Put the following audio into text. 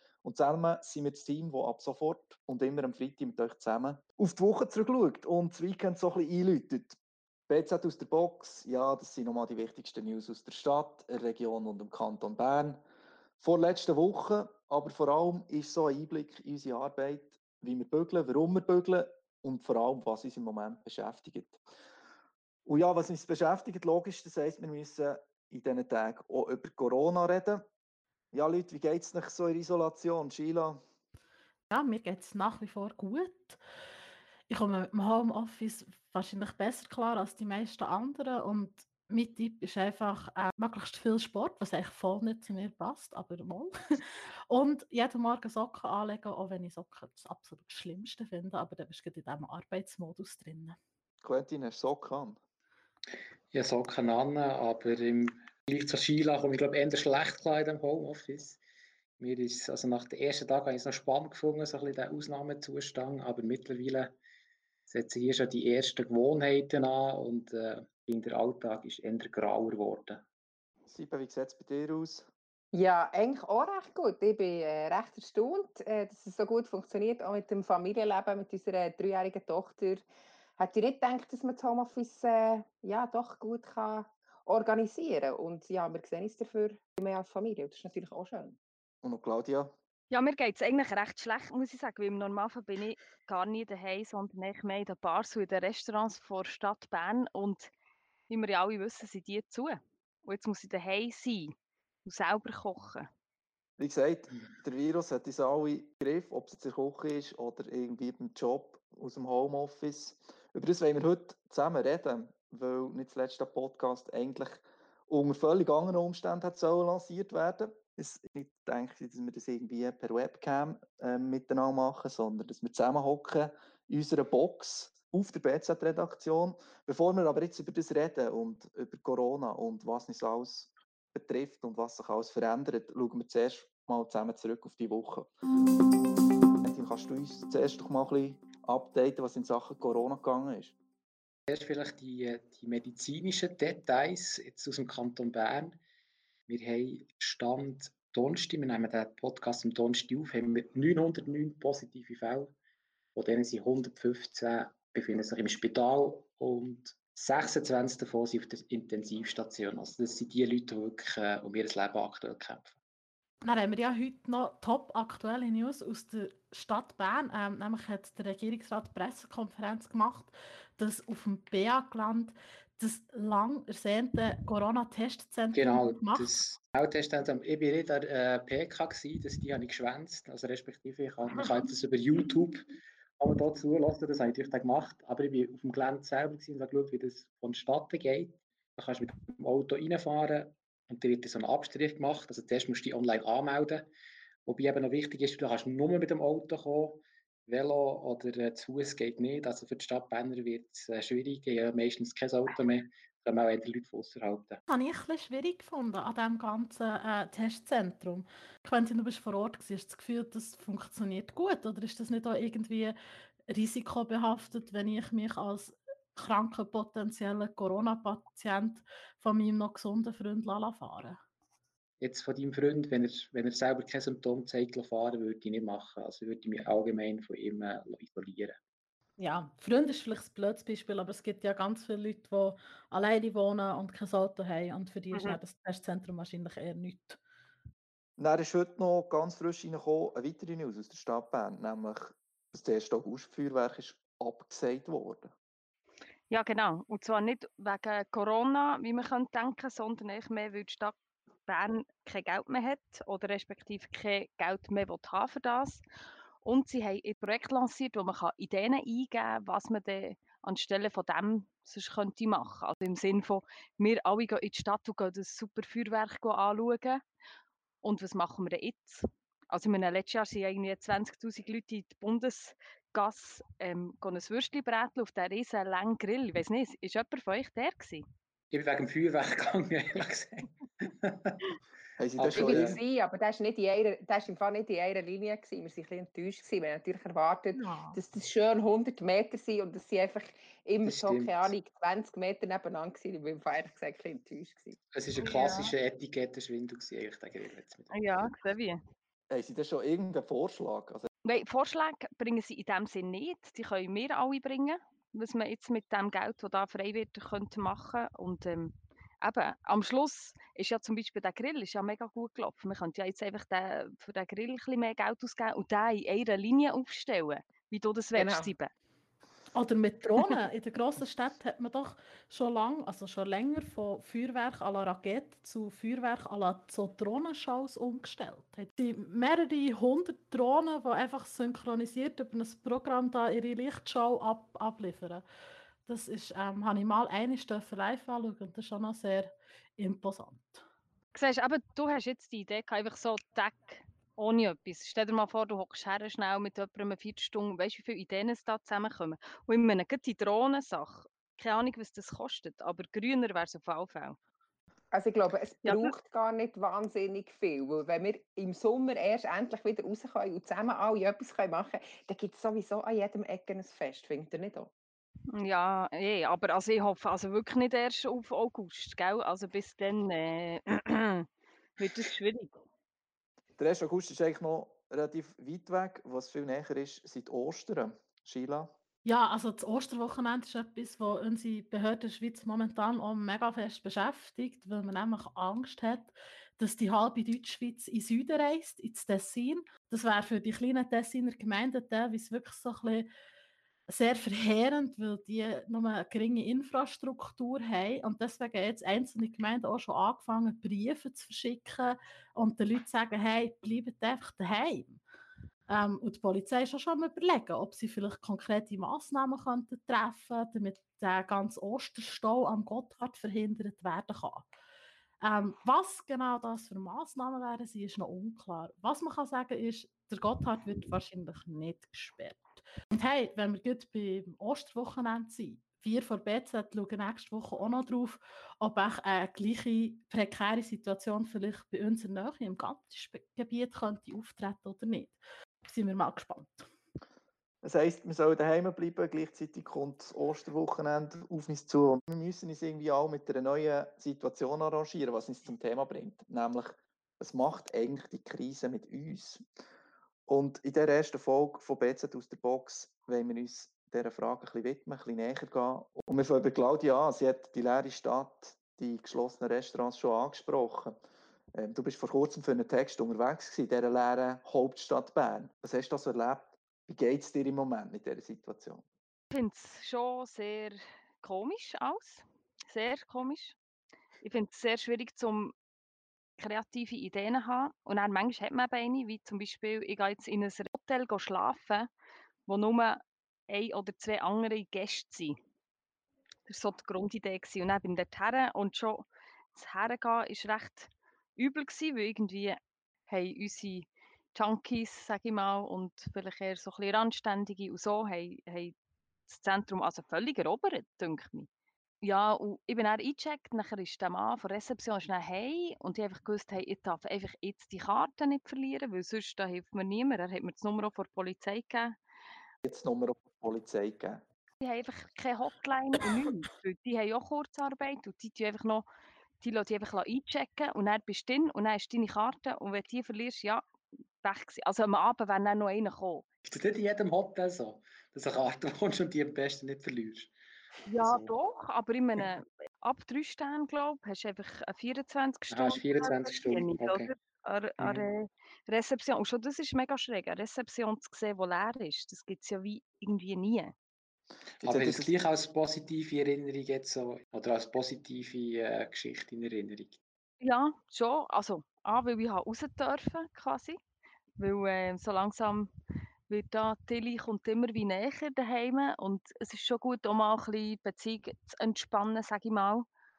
Und zusammen sind wir das Team, das ab sofort und immer am Freitag mit euch zusammen auf die Woche zurückschaut und das Weekend so ein bisschen einläutet. BZ aus der Box, ja, das sind nochmal die wichtigsten News aus der Stadt, der Region und dem Kanton Bern. Vor letzter Woche, aber vor allem ist so ein Einblick in unsere Arbeit, wie wir bügeln, warum wir bügeln und vor allem, was uns im Moment beschäftigt. Und ja, was uns beschäftigt, logisch, das heisst, wir müssen in diesen Tagen auch über Corona reden. Ja, Leute, wie geht es euch so in Isolation? Sheila? Ja, mir geht es nach wie vor gut. Ich komme mit dem Homeoffice wahrscheinlich besser klar als die meisten anderen und mein Tipp ist einfach äh, möglichst viel Sport, was eigentlich voll nicht zu mir passt, aber mal. und jeden Morgen Socken anlegen, auch wenn ich Socken das absolut Schlimmste finde, aber dann bist du in diesem Arbeitsmodus drin. Quentin, hast du Socken an? Ja, Socken an, aber im Vergleich zur Skila komme ich glaube eher schlecht klar in dem Homeoffice. Mir ist, also nach dem ersten Tag habe ich es noch spannend gefunden, so ein bisschen den Ausnahmezustand, aber mittlerweile setzen hier schon die ersten Gewohnheiten an und äh, der Alltag ist eher grauer geworden. Sieben, wie sieht es bei dir aus? Ja, eigentlich auch recht gut. Ich bin äh, recht erstaunt, äh, dass es so gut funktioniert, auch mit dem Familienleben, mit unserer dreijährigen Tochter. Hätte ich nicht gedacht, dass man das Homeoffice äh, ja, doch gut kann organisieren kann. Und ja, wir sehen uns dafür mehr als Familie. Das ist natürlich auch schön. Und noch Claudia? Ja, mir geht es eigentlich recht schlecht, muss ich sagen, weil im Normalfall bin ich gar nie daheim, sondern ich mehr in den Bars und in den Restaurants der Stadt Bern und wie wir ja alle wissen, sind die zu. Und jetzt muss ich daheim sein und selber kochen. Wie gesagt, der Virus hat uns alle im Griff, ob es in der Küche ist oder irgendwie beim Job aus dem Homeoffice. Über das wollen wir heute zusammen reden, weil nicht zuletzt der Podcast eigentlich unter völlig anderen Umständen hat lanciert werden es nicht denke, dass wir das irgendwie per Webcam äh, miteinander machen, sondern dass wir zusammenhocken in unserer Box auf der BZ-Redaktion. Bevor wir aber jetzt über das reden und über Corona und was uns alles betrifft und was sich alles verändert, schauen wir zuerst mal zusammen zurück auf die Woche. Martin, kannst du uns zuerst doch mal ein bisschen updaten, was in Sachen Corona gegangen ist? Erst vielleicht die, die medizinischen Details jetzt aus dem Kanton Bern. Wir haben Stand Donnerstag, wir nehmen den Podcast am Donnerstag auf, haben wir 909 positive Fälle. Von denen sind 115 befinden sich im Spital und 26 davon sind auf der Intensivstation. Also das sind die Leute, die wirklich äh, um ihr Leben aktuell kämpfen. Dann haben wir ja heute noch top aktuelle News aus der Stadt Bern. Ähm, nämlich hat der Regierungsrat eine Pressekonferenz gemacht, dass auf dem BA-Land das lang ersehnte Corona-Testzentrum genau, gemacht? Genau, das Testzentrum. Ich war nicht der äh, PK, gewesen, das, die habe ich geschwänzt, also respektive ich kann, ich kann das über YouTube aber da zulassen, das habe ich natürlich gemacht, aber ich war auf dem Gelände selber und habe geschaut, wie das vonstatten geht. Da kannst du mit dem Auto reinfahren und dann wird so ein Abstrich gemacht, also zuerst musst du dich online anmelden, wobei eben noch wichtig ist, du kannst nur mit dem Auto kommen, Velo oder äh, zu Fuß geht nicht. Also für die Stadt Berner wird es äh, schwierig. Ich meistens kein Auto mehr. Da können auch eher Leute von außerhalb. Das habe ich bisschen schwierig gefunden an diesem ganzen äh, Testzentrum. Quentin, du bist vor Ort, hast du das Gefühl, das funktioniert gut? Oder ist das nicht auch irgendwie risikobehaftet, wenn ich mich als kranker potenzieller Corona-Patient von meinem noch gesunden Freund fahren jetzt von deinem Freund, wenn er, wenn er selber keine Symptome zeigt, fahren würde ich nicht machen. Also würde ich mich allgemein von ihm äh, isolieren. Ja, Freund ist vielleicht ein blödes Beispiel, aber es gibt ja ganz viele Leute, die alleine wohnen und kein Auto haben und für die mhm. ist das Testzentrum wahrscheinlich eher nichts. Dann ist heute noch ganz frisch reingekommen eine weitere News aus der Stadt Bern, nämlich das erste August-Feuerwerk ist abgesagt worden. Ja, genau. Und zwar nicht wegen Corona, wie man könnte denken, sondern echt mehr, weil die Stadt Bern kein Geld mehr hat oder respektive kein Geld mehr haben für das. Und sie haben ein Projekt lanciert, wo man Ideen eingeben kann, was man dann anstelle von dem sonst könnte machen. Also im Sinne von, wir alle gehen in die Stadt und gehen das super Feuerwerk anschauen. Und was machen wir jetzt? Also in letzten Jahr sind irgendwie 20'000 Leute in die Bundesgasse ähm, ein Würstchen auf diesen riesen langen Grill. Ich weiß nicht, ist jemand von euch der gewesen? Ich bin wegen dem Feuerwerk gegangen, ehrlich gesagt. Haben Sie Aber das Ich schon bin irgend- gewesen, aber das war nicht in einer, das nicht in einer Linie. Gewesen. Wir waren ein bisschen enttäuscht. Gewesen. Wir haben natürlich erwartet, Ja. dass das schön 100 Meter sind und dass sie einfach immer Das so, stimmt. keine Ahnung, 20 Meter nebeneinander waren. Ich bin im Fall ehrlich gesagt ein bisschen enttäuscht. Gewesen. Es war ein Ja. klassischer Etikettenschwindel, gewesen, eigentlich, der Grill jetzt mit. Ja, gesehen wie. haben Sie das schon irgendeinen Vorschlag? Also, Nein, Vorschläge bringen sie in dem Sinn nicht. Die können wir alle bringen, was man jetzt mit dem Geld, das da frei wird, könnte machen. Und ähm, eben, am Schluss ist ja zum Beispiel der Grill ist ja mega gut gelaufen. Man könnte ja jetzt einfach den, für den Grill ein bisschen mehr Geld ausgeben und den in einer Linie aufstellen, wie du das willst, Genau. Oder mit Drohnen. In den grossen Städten hat man doch schon lang, also schon länger von Feuerwerk à la Rakete zu Feuerwerk à la so Drohnenshows umgestellt. Hat die mehrere hundert Drohnen, die einfach synchronisiert über ein Programm da ihre Lichtshow ab, abliefern. Das ist, ähm, habe ich mal eine Staffel live anschauen und das ist schon noch sehr imposant. Siehst, eben, du hast jetzt die Idee, einfach so Tag ohne etwas. Stell dir mal vor, du hockst her schnell mit jemandem eine Viertelstunde, weißt du, wie viele Ideen es da zusammenkommen. Und ich meine, gerade die Drohnensache, keine Ahnung, was das kostet, aber grüner wäre es auf jeden Fall. Also ich glaube, es Ja, braucht gar nicht wahnsinnig viel, weil wenn wir im Sommer erst endlich wieder raus können und zusammen alle etwas machen können, dann gibt es sowieso an jedem Ecke ein Fest, findet ihr nicht auch? Ja, eh, aber also ich hoffe also wirklich nicht erst auf August, gell? Also bis dann äh, wird es schwierig. Der 1. August ist eigentlich noch relativ weit weg. Was viel näher ist, sind Ostern. Sheila? Ja, also das Osterwochenende ist etwas, wo unsere Behörden in der Schweiz momentan auch mega fest beschäftigt, weil man nämlich Angst hat, dass die halbe Deutschschweiz in den Süden reist, ins Tessin. Das wäre für die kleinen Tessiner Gemeinden teilweise wirklich so ein bisschen sehr verheerend, weil die nur eine geringe Infrastruktur haben und deswegen haben jetzt einzelne Gemeinden auch schon angefangen, Briefe zu verschicken und den Leuten sagen, hey, bleibt einfach daheim. Ähm, und die Polizei ist auch schon am überlegen, ob sie vielleicht konkrete Massnahmen könnten treffen damit der ganze Osterstau am Gotthard verhindert werden kann. Ähm, was genau das für Massnahmen wären, ist noch unklar. Was man kann sagen ist, der Gotthard wird wahrscheinlich nicht gesperrt. Und hey, wenn wir gut beim Osterwochenende sind, wir von BZ schauen nächste Woche auch noch drauf, ob auch eine gleiche prekäre Situation vielleicht bei uns in Nähe im ganzen Gebiet könnte auftreten oder nicht. Sind wir mal gespannt. Das heisst, wir sollen daheim bleiben, gleichzeitig kommt das Osterwochenende auf uns zu und wir müssen uns irgendwie auch mit einer neuen Situation arrangieren, was uns zum Thema bringt. Nämlich, was macht eigentlich die Krise mit uns? Und in der ersten Folge von BZ aus der Box wollen wir uns dieser Frage ein bisschen widmen, ein bisschen näher gehen. Und wir fangen bei Claudia an. Sie hat die leere Stadt, die geschlossenen Restaurants schon angesprochen. Ähm, du bist vor kurzem für einen Text unterwegs gewesen, in dieser leeren Hauptstadt Bern. Was hast du so erlebt? Wie geht es dir im Moment mit dieser Situation? Ich finde es schon sehr komisch aus. Sehr komisch. Ich finde es sehr schwierig, zum kreative Ideen zu haben. Und dann manchmal hat man eben eine, wie zum Beispiel, ich gehe jetzt in ein Hotel schlafen, wo nur ein oder zwei andere Gäste sind. Das war so die Grundidee. Gewesen. Und dann bin ich dort her und schon das Hergehen ist recht übel gewesen, weil irgendwie haben unsere Junkies, sage ich mal, und vielleicht eher so ein bisschen Randständige und so, haben, haben das Zentrum also völlig erobert, denke ich. Ja, und ich bin dann eingecheckt, nachher ist der Mann von der Rezeption dann hey und ich habe einfach gewusst, hey, ich darf einfach jetzt die Karte nicht verlieren, weil sonst da hilft mir niemand. Er hat mir das Nummer von der Polizei gegeben. Jetzt Nummer auf die Polizei gegeben. Die haben einfach keine Hotline und nichts, weil die haben auch Kurzarbeit und die tun einfach noch, die lassen einfach einchecken und dann bist du drin und dann ist deine Karte und wenn du die verlierst, ja, Pech gewesen. Also am Abend wäre dann noch einer gekommen. Ist das nicht in jedem Hotel so, dass du eine Karte bekommst und die am besten nicht verlierst? Ja, Also- doch, aber ich meine, ab drei Sternen, glaube ich, hast du einfach eine 24 Aha, hast Stunden 24 Stunden, okay. oder? An, an Mhm. der Rezeption. Und schon das ist mega schräg, eine Rezeption zu sehen, die leer ist. Das gibt es ja wie irgendwie nie. Jetzt Aber hat ist es das- gleich als positive Erinnerung jetzt so, oder als positive äh, Geschichte in Erinnerung? Ja, schon. Also, A, weil ich habe raus dürfen, quasi. Weil äh, so langsam wird da Tilly kommt immer wie näher daheim und es ist schon gut, auch mal ein bisschen Beziehung zu entspannen, sage ich mal.